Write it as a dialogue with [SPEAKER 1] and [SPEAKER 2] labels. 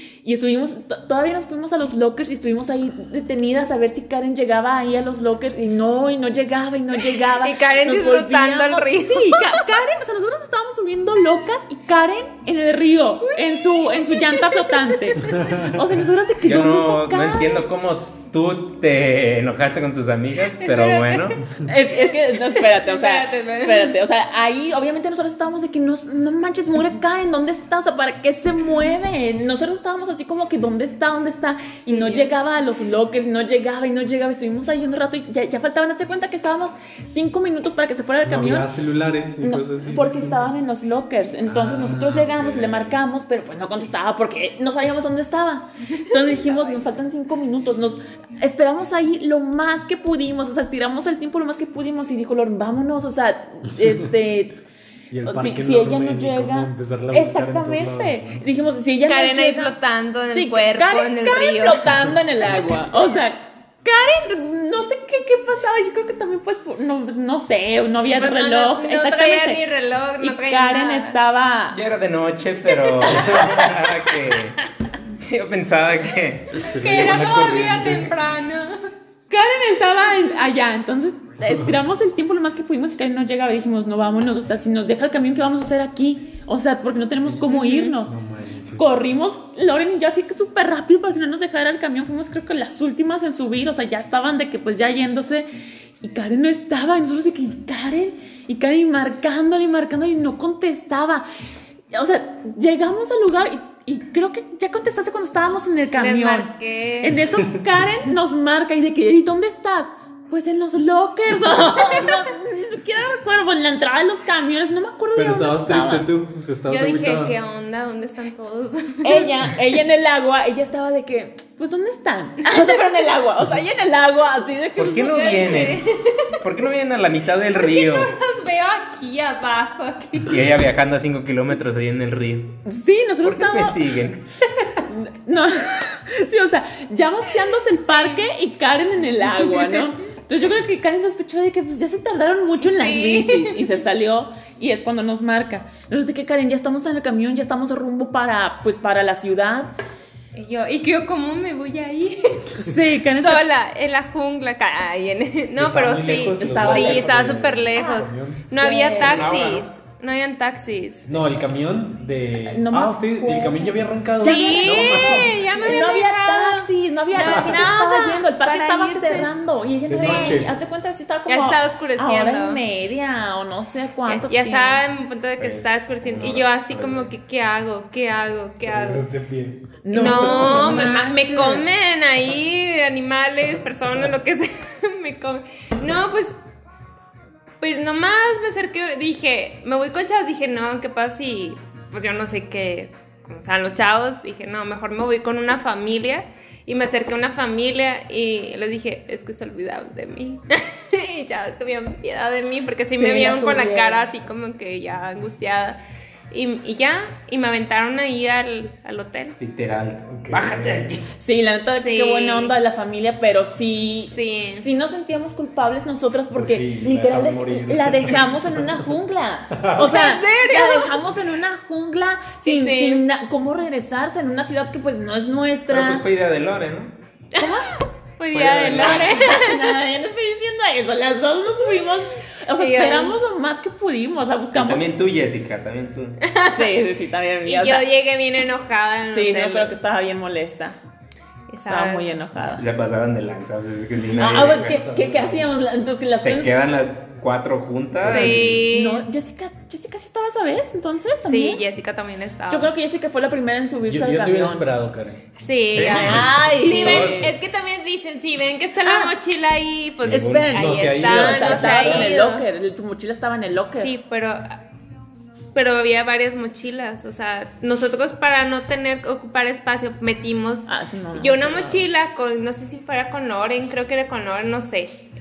[SPEAKER 1] Y estuvimos, to- todavía nos fuimos a los lockers y estuvimos ahí detenidas a ver si Karen llegaba ahí a los lockers y no, y no llegaba y no llegaba.
[SPEAKER 2] Y Karen
[SPEAKER 1] Nos
[SPEAKER 2] disfrutando el
[SPEAKER 1] volvíamos-
[SPEAKER 2] río.
[SPEAKER 1] Sí, Ka- Karen, o sea, nosotros nos estábamos subiendo locas y Karen en el río, en su, en su llanta flotante. O sea, nosotros de que
[SPEAKER 3] Yo
[SPEAKER 1] ¿dónde
[SPEAKER 3] no,
[SPEAKER 1] está
[SPEAKER 3] no
[SPEAKER 1] Karen?
[SPEAKER 3] entiendo cómo tú te enojaste con tus amigas, pero bueno.
[SPEAKER 1] Es, es que, no, espérate, o sea,
[SPEAKER 2] Espérate, espérate.
[SPEAKER 1] espérate, o sea, ahí obviamente nosotros estábamos de que no, no manches, muere acá, ¿en dónde está? O sea, ¿para qué se mueve? Nosotros estábamos así como que, ¿dónde está? ¿Dónde está? Y no llegaba a los lockers, no llegaba y no llegaba, estuvimos ahí un rato y ya, ya faltaban, hace cuenta que estábamos cinco minutos para que se fuera el
[SPEAKER 4] No
[SPEAKER 1] camión.
[SPEAKER 4] había celulares ni
[SPEAKER 1] No,
[SPEAKER 4] cosas así.
[SPEAKER 1] porque estaban en los lockers. Entonces
[SPEAKER 4] Ah,
[SPEAKER 1] nosotros llegamos,
[SPEAKER 4] ok.
[SPEAKER 1] le marcamos, pero pues no contestaba porque no sabíamos dónde estaba. Entonces dijimos, nos faltan cinco minutos. Nos esperamos ahí lo más que pudimos. O sea, estiramos el tiempo lo más que pudimos. Y dijo, Lorn, vámonos. O sea, este.
[SPEAKER 4] Y el
[SPEAKER 1] o-
[SPEAKER 4] parque
[SPEAKER 1] si, si ella
[SPEAKER 4] enorme,
[SPEAKER 1] no
[SPEAKER 4] ni cómo
[SPEAKER 1] llega.
[SPEAKER 4] empezarla a buscar en todos
[SPEAKER 1] Exactamente.
[SPEAKER 4] lados, ¿no?
[SPEAKER 1] Dijimos, si ella
[SPEAKER 2] Karen
[SPEAKER 1] no
[SPEAKER 2] ahí
[SPEAKER 1] llega.
[SPEAKER 2] flotando en el
[SPEAKER 1] Sí,
[SPEAKER 2] cuerpo,
[SPEAKER 1] Karen-
[SPEAKER 2] en el
[SPEAKER 1] Karen
[SPEAKER 2] río.
[SPEAKER 1] flotando en el agua. O sea. Karen, no sé qué, qué pasaba. Yo creo que también, pues, por- no, no sé, no había
[SPEAKER 2] No, no,
[SPEAKER 1] reloj.
[SPEAKER 2] no
[SPEAKER 1] exactamente.
[SPEAKER 2] traía ni reloj, no
[SPEAKER 1] y
[SPEAKER 2] traía
[SPEAKER 1] Karen
[SPEAKER 2] nada.
[SPEAKER 1] estaba.
[SPEAKER 3] Ya era de noche, pero. que- yo pensaba que.
[SPEAKER 2] Que era
[SPEAKER 4] Una
[SPEAKER 2] todavía
[SPEAKER 4] corriente.
[SPEAKER 2] temprano.
[SPEAKER 1] Karen estaba en- allá, entonces eh, tiramos el tiempo lo más que pudimos y Karen no llegaba. Y dijimos, no vámonos, o sea, si nos deja el camión, ¿qué vamos a hacer aquí? O sea, porque no tenemos cómo irnos.
[SPEAKER 4] No manches.
[SPEAKER 1] Corrimos, Loren y yo así que súper rápido para que no nos dejara el camión. Fuimos, creo que las últimas en subir, o sea, ya estaban de que pues ya yéndose. Y Karen no estaba, y nosotros de que "¿Y Karen, y Karen y marcándole y marcándole y no contestaba. O sea, llegamos al lugar y, y creo que ya contestaste cuando estábamos en el camión.
[SPEAKER 2] marqué.
[SPEAKER 1] En eso Karen nos marca y de que, ¿y dónde estás? Pues en los lockers. No, ni siquiera recuerdo, en la entrada de los camiones, no me acuerdo
[SPEAKER 4] Pero
[SPEAKER 1] de dónde
[SPEAKER 4] estabas
[SPEAKER 1] estaba.
[SPEAKER 4] triste tú. O sea, estabas
[SPEAKER 2] Yo dije,
[SPEAKER 4] agüitada.
[SPEAKER 2] ¿qué onda? ¿Dónde están todos?
[SPEAKER 1] ella, ella en el agua, ella estaba de que, pues ¿dónde están? O sea, pero en el agua, o sea, ella en el agua, así de que.
[SPEAKER 3] ¿Por qué no
[SPEAKER 2] Yo dije-
[SPEAKER 3] vienen? ¿Por qué no vienen a la mitad del río?
[SPEAKER 2] Los veo aquí abajo, aquí.
[SPEAKER 3] Y ella viajando a 5 kilómetros ahí en el río.
[SPEAKER 1] Sí, nosotros
[SPEAKER 3] ¿Por qué me
[SPEAKER 1] estábamos.
[SPEAKER 3] siguen?
[SPEAKER 1] No, sí, o sea, ya vaciándose el parque y Karen en el agua, ¿no? Entonces yo creo que Karen sospechó de que pues, ya se tardaron mucho en las
[SPEAKER 2] Sí.
[SPEAKER 1] bicis y se salió y es cuando nos marca. Entonces de que Karen, ya estamos en el camión, ya estamos rumbo para, pues, para la ciudad.
[SPEAKER 2] Y yo, ¿y yo cómo me voy ahí?
[SPEAKER 1] Sí, Karen está-
[SPEAKER 2] Sola, en la jungla, acá, ahí en- No,
[SPEAKER 4] Estaba
[SPEAKER 2] pero
[SPEAKER 4] muy
[SPEAKER 2] sí.
[SPEAKER 4] lejos, Ah.
[SPEAKER 1] estaba
[SPEAKER 2] sí,
[SPEAKER 1] lejos
[SPEAKER 2] estaba
[SPEAKER 4] de-
[SPEAKER 2] súper
[SPEAKER 4] del
[SPEAKER 2] lejos.
[SPEAKER 4] camión.
[SPEAKER 2] No había
[SPEAKER 1] Sí.
[SPEAKER 2] taxis. No habían taxis.
[SPEAKER 4] No, el camión de.
[SPEAKER 1] No me
[SPEAKER 4] ah, usted, el
[SPEAKER 1] acuerdo.
[SPEAKER 4] camión ya había arrancado.
[SPEAKER 2] Sí, ya me había
[SPEAKER 1] No había
[SPEAKER 2] dejado.
[SPEAKER 1] taxis, no había
[SPEAKER 2] No,
[SPEAKER 1] nada. ella
[SPEAKER 2] nada
[SPEAKER 1] estaba yendo, el parque
[SPEAKER 2] para
[SPEAKER 1] estaba
[SPEAKER 2] irse.
[SPEAKER 1] cerrando. Y ella
[SPEAKER 4] De
[SPEAKER 1] estaba
[SPEAKER 4] noche.
[SPEAKER 1] ahí, hace cuenta que estaba
[SPEAKER 2] Ya
[SPEAKER 1] como.
[SPEAKER 2] estaba oscureciendo.
[SPEAKER 1] a hora y media o no sé cuánto.
[SPEAKER 2] Ya, ya
[SPEAKER 1] tiempo.
[SPEAKER 2] estaba en punto
[SPEAKER 4] Pues,
[SPEAKER 2] de que se
[SPEAKER 3] Eh,
[SPEAKER 2] estaba escureciendo. Y
[SPEAKER 3] una
[SPEAKER 2] yo
[SPEAKER 3] hora,
[SPEAKER 2] así
[SPEAKER 3] una
[SPEAKER 2] como
[SPEAKER 3] hora.
[SPEAKER 2] que, ¿qué hago? ¿Qué hago? ¿Qué hago?
[SPEAKER 4] De pie.
[SPEAKER 2] No,
[SPEAKER 1] No,
[SPEAKER 2] me, ma- me
[SPEAKER 1] manches.
[SPEAKER 2] comen ahí animales, personas, lo que sea. Me comen. No, pues. Pues nomás me acerqué, dije, me voy con chavos. Dije, no, ¿qué pasa si.? Pues yo no sé qué. Como sean los chavos. Dije, no, mejor me voy con una familia. Y me acerqué a una familia y les dije, es que se olvidaron de mí. y ya tuvieron piedad de mí porque sí,
[SPEAKER 1] Sí,
[SPEAKER 2] me vieron
[SPEAKER 1] las
[SPEAKER 2] con la
[SPEAKER 1] hubieron.
[SPEAKER 2] cara así como que ya angustiada. Y, y ya, y me aventaron ahí al, al hotel.
[SPEAKER 3] Literal.
[SPEAKER 4] Ok.
[SPEAKER 3] Bájate de aquí.
[SPEAKER 1] Sí, la neta,
[SPEAKER 2] Sí.
[SPEAKER 1] qué buena onda de la familia, pero sí.
[SPEAKER 2] Sí.
[SPEAKER 1] Sí, nos sentíamos culpables nosotras porque
[SPEAKER 4] Pues sí, la
[SPEAKER 1] literal
[SPEAKER 4] dejaron morir.
[SPEAKER 1] la dejamos en una jungla. O sea,
[SPEAKER 2] ¿En serio?
[SPEAKER 1] la dejamos en una jungla
[SPEAKER 2] Sí,
[SPEAKER 1] sin,
[SPEAKER 2] sí.
[SPEAKER 1] sin na- cómo regresarse en una ciudad que pues no es nuestra.
[SPEAKER 4] Ah,
[SPEAKER 3] Pero pues fue idea de Lore, ¿no?
[SPEAKER 2] Fue
[SPEAKER 3] Fue
[SPEAKER 2] día
[SPEAKER 3] día
[SPEAKER 2] Pues de
[SPEAKER 3] de
[SPEAKER 2] Lore.
[SPEAKER 1] Nada, yo no estoy diciendo eso. Las dos nos fuimos. O sea,
[SPEAKER 2] Sí,
[SPEAKER 1] esperamos lo más que pudimos. O sea,
[SPEAKER 3] Y
[SPEAKER 1] buscamos.
[SPEAKER 3] también tú, Jessica, también tú.
[SPEAKER 1] Sí, sí, sí, también.
[SPEAKER 2] Y
[SPEAKER 1] amiga, o sea,
[SPEAKER 2] yo llegué bien enojada en el
[SPEAKER 1] sí,
[SPEAKER 2] hotel.
[SPEAKER 1] no, pero que estaba bien molesta. Estaba
[SPEAKER 2] ¿Sabes?
[SPEAKER 1] muy enojada.
[SPEAKER 3] Se pasaron de lanza. pues, es que si
[SPEAKER 1] Ah,
[SPEAKER 3] nadie-
[SPEAKER 1] ah, pues, ¿qué, qué, qué hacíamos? Entonces, que las
[SPEAKER 3] Se
[SPEAKER 1] tres-
[SPEAKER 3] quedan las cuatro juntas.
[SPEAKER 2] Sí.
[SPEAKER 1] No, Jessica, Jessica sí estaba esa vez, entonces
[SPEAKER 2] sí,
[SPEAKER 1] también.
[SPEAKER 2] Jessica también estaba.
[SPEAKER 1] Yo creo que Jessica fue la primera en subirse
[SPEAKER 4] Yo,
[SPEAKER 1] al
[SPEAKER 4] yo te hubiera
[SPEAKER 1] camión.
[SPEAKER 4] esperado, Karen.
[SPEAKER 2] Sí, además.
[SPEAKER 1] Ay,
[SPEAKER 2] Sí, ven,
[SPEAKER 3] Ay.
[SPEAKER 2] es que también dicen, si ven que está la
[SPEAKER 1] Ah.
[SPEAKER 2] mochila ahí, pues
[SPEAKER 1] Esperen.
[SPEAKER 2] ahí
[SPEAKER 4] No se ha ido.
[SPEAKER 2] está,
[SPEAKER 1] O sea,
[SPEAKER 2] no se
[SPEAKER 1] estaba en
[SPEAKER 2] ha
[SPEAKER 1] el
[SPEAKER 2] ido.
[SPEAKER 1] locker, el- tu mochila estaba en el locker.
[SPEAKER 2] Sí, pero, pero había varias mochilas. O sea, nosotros para no tener que ocupar espacio metimos
[SPEAKER 1] Ah, sí, no, no.
[SPEAKER 2] yo una mochila con, no sé si fuera con Oren, creo que era con Oren, no sé.